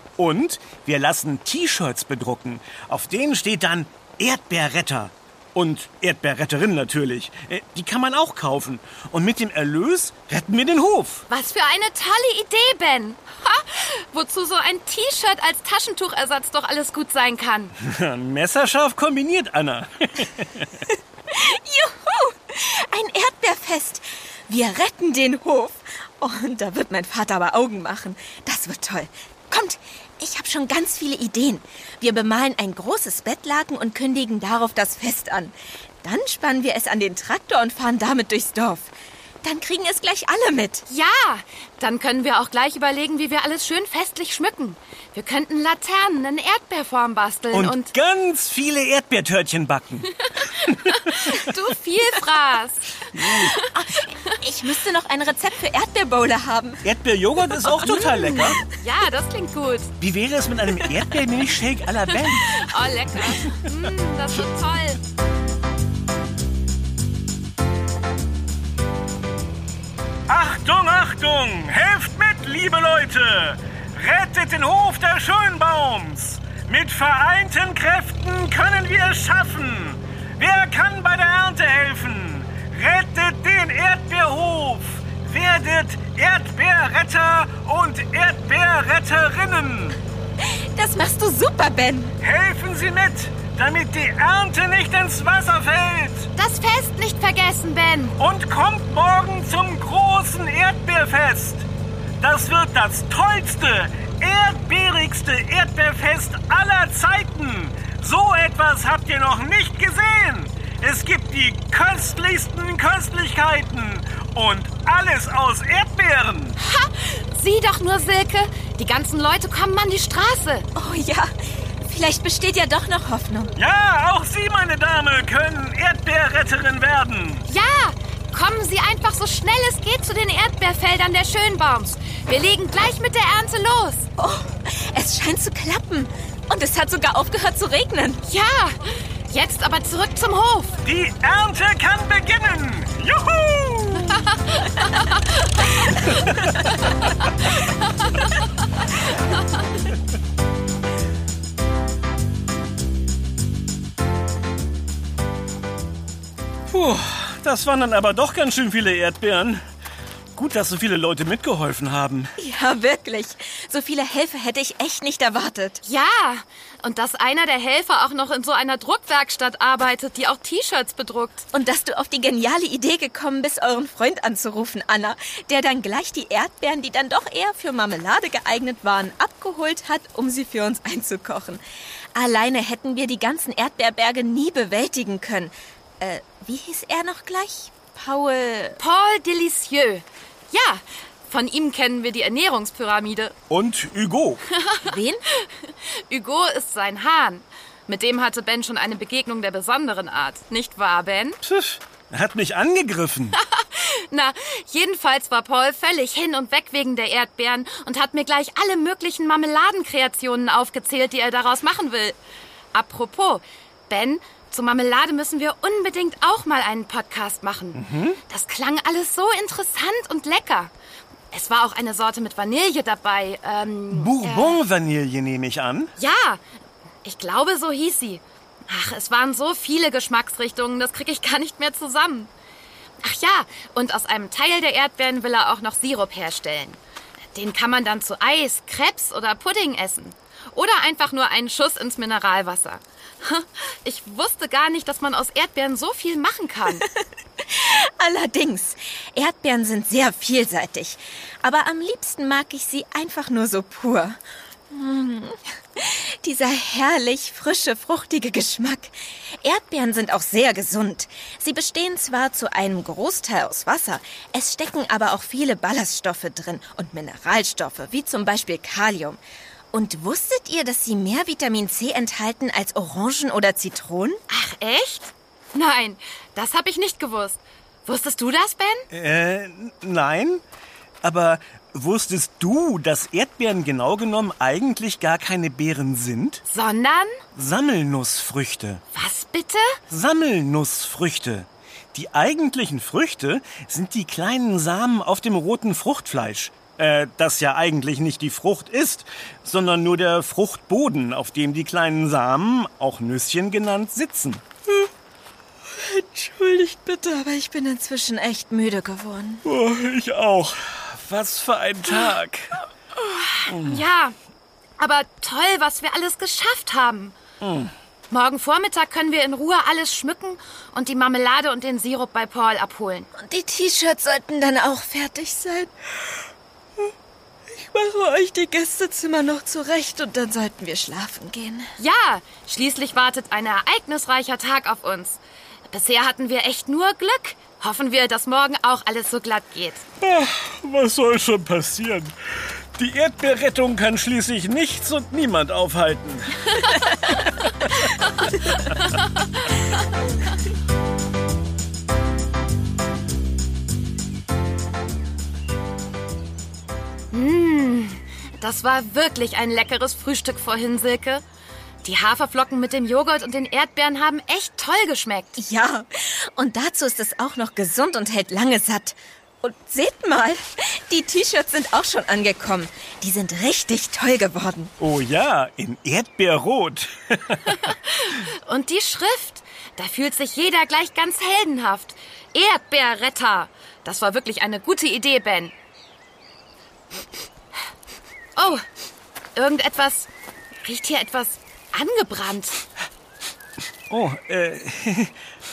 Und wir lassen T-Shirts bedrucken. Auf denen steht dann Erdbeerretter. Und Erdbeerretterin natürlich. Äh, Die kann man auch kaufen. Und mit dem Erlös retten wir den Hof. Was für eine tolle Idee, Ben. Ha, wozu so ein T-Shirt als Taschentuchersatz doch alles gut sein kann. Messerscharf kombiniert, Anna. Juhu! Ein Erdbeerfest. Wir retten den Hof. Oh, und da wird mein Vater aber Augen machen. Das wird toll. Kommt, ich habe schon ganz viele Ideen. Wir bemalen ein großes Bettlaken und kündigen darauf das Fest an. Dann spannen wir es an den Traktor und fahren damit durchs Dorf. Dann kriegen es gleich alle mit. Ja, dann können wir auch gleich überlegen, wie wir alles schön festlich schmücken. Wir könnten Laternen in Erdbeerform basteln Und, und, ganz viele Erdbeertörtchen backen. du Vielfraß. Ich müsste noch ein Rezept für Erdbeerbowle haben. Erdbeerjoghurt ist auch total lecker. Ja, das klingt gut. Wie wäre es mit einem Erdbeermilchshake à la Ben? Oh, lecker. Mm, das wird toll. Achtung! Helft mit, liebe Leute! Rettet den Hof der Schönbaums! Mit vereinten Kräften können wir es schaffen! Wer kann bei der Ernte helfen? Rettet den Erdbeerhof! Werdet Erdbeerretter und Erdbeerretterinnen! Das machst du super, Ben. Helfen Sie mit, damit die Ernte nicht ins Wasser fällt! Das Fest nicht vergessen, Ben. und kommt morgen zum großen Erdbeerfest. Das wird das tollste, erdbeerigste Erdbeerfest aller Zeiten. So etwas habt ihr noch nicht gesehen. Es gibt die köstlichsten Köstlichkeiten und alles aus Erdbeeren. Ha! Sieh doch nur, Silke. Die ganzen Leute kommen an die Straße. Oh ja, vielleicht besteht ja doch noch Hoffnung. Ja, auch Sie, meine Dame, können Erdbeerretterin werden. Ja, kommen Sie einfach so schnell es geht zu den Erdbeerfeldern der Schönbaums. Wir legen gleich mit der Ernte los. Oh, es scheint zu klappen. Und es hat sogar aufgehört zu regnen. Ja, jetzt aber zurück zum Hof. Die Ernte kann beginnen. Juhu! Puh, das waren dann aber doch ganz schön viele Erdbeeren. Gut, dass so viele Leute mitgeholfen haben. Ja, wirklich. So viele Helfer hätte ich echt nicht erwartet. Ja, und dass einer der Helfer auch noch in so einer Druckwerkstatt arbeitet, die auch T-Shirts bedruckt. Und dass du auf die geniale Idee gekommen bist, euren Freund anzurufen, Anna, der dann gleich die Erdbeeren, die dann doch eher für Marmelade geeignet waren, abgeholt hat, um sie für uns einzukochen. Alleine hätten wir die ganzen Erdbeerberge nie bewältigen können. Äh, wie hieß er noch gleich? Paul. Paul Delicieux. Ja, von ihm kennen wir die Ernährungspyramide. Und Hugo. Wen? Hugo ist sein Hahn. Mit dem hatte Ben schon eine Begegnung der besonderen Art. Nicht wahr, Ben? Pfiff, er hat mich angegriffen. Na, jedenfalls war Paul völlig hin und weg wegen der Erdbeeren und hat mir gleich alle möglichen Marmeladenkreationen aufgezählt, die er daraus machen will. Apropos, Ben, zur Marmelade müssen wir unbedingt auch mal einen Podcast machen. Das klang alles so interessant und lecker. Es war auch eine Sorte mit Vanille dabei. Ähm, Bourbon-Vanille nehme ich an. ja, ich glaube, so hieß sie. Ach, es waren so viele Geschmacksrichtungen, das kriege ich gar nicht mehr zusammen. Ach ja, und aus einem Teil der Erdbeeren will er auch noch Sirup herstellen. Den kann man dann zu Eis, Krebs oder Pudding essen. Oder einfach nur einen Schuss ins Mineralwasser. Ich wusste gar nicht, dass man aus Erdbeeren so viel machen kann. Allerdings, Erdbeeren sind sehr vielseitig. Aber am liebsten mag ich sie einfach nur so pur. Mm. Dieser herrlich frische, fruchtige Geschmack. Erdbeeren sind auch sehr gesund. Sie bestehen zwar zu einem Großteil aus Wasser, es stecken aber auch viele Ballaststoffe drin und Mineralstoffe, wie zum Beispiel Kalium. Und wusstet ihr, dass sie mehr Vitamin C enthalten als Orangen oder Zitronen? Ach, echt? Nein, das habe ich nicht gewusst. Wusstest du das, Ben? Äh, nein. Aber wusstest du, dass Erdbeeren genau genommen eigentlich gar keine Beeren sind? Sondern? Sammelnussfrüchte. Was bitte? Sammelnussfrüchte. Die eigentlichen Früchte sind die kleinen Samen auf dem roten Fruchtfleisch. Äh, das ja eigentlich nicht die Frucht ist, sondern nur der Fruchtboden, auf dem die kleinen Samen, auch Nüsschen genannt, sitzen. Entschuldigt bitte, aber ich bin inzwischen echt müde geworden. Oh, ich auch. Was für ein Tag. Ja, aber toll, was wir alles geschafft haben. Morgen Vormittag können wir in Ruhe alles schmücken und die Marmelade und den Sirup bei Paul abholen. Und die T-Shirts sollten dann auch fertig sein. Ich mache euch die Gästezimmer noch zurecht und dann sollten wir schlafen gehen. Ja, schließlich wartet ein ereignisreicher Tag auf uns. Bisher hatten wir echt nur Glück. Hoffen wir, dass morgen auch alles so glatt geht. Ach, was soll schon passieren? Die Erdbeerrettung kann schließlich nichts und niemand aufhalten. Das war wirklich ein leckeres Frühstück vorhin, Silke. Die Haferflocken mit dem Joghurt und den Erdbeeren haben echt toll geschmeckt. Ja, und dazu ist es auch noch gesund und hält lange satt. Und seht mal, die T-Shirts sind auch schon angekommen. Die sind richtig toll geworden. Oh ja, in Erdbeerrot. Und die Schrift, da fühlt sich jeder gleich ganz heldenhaft. Erdbeerretter. Das war wirklich eine gute Idee, Ben. Oh, irgendetwas. Riecht hier etwas angebrannt. Oh, äh,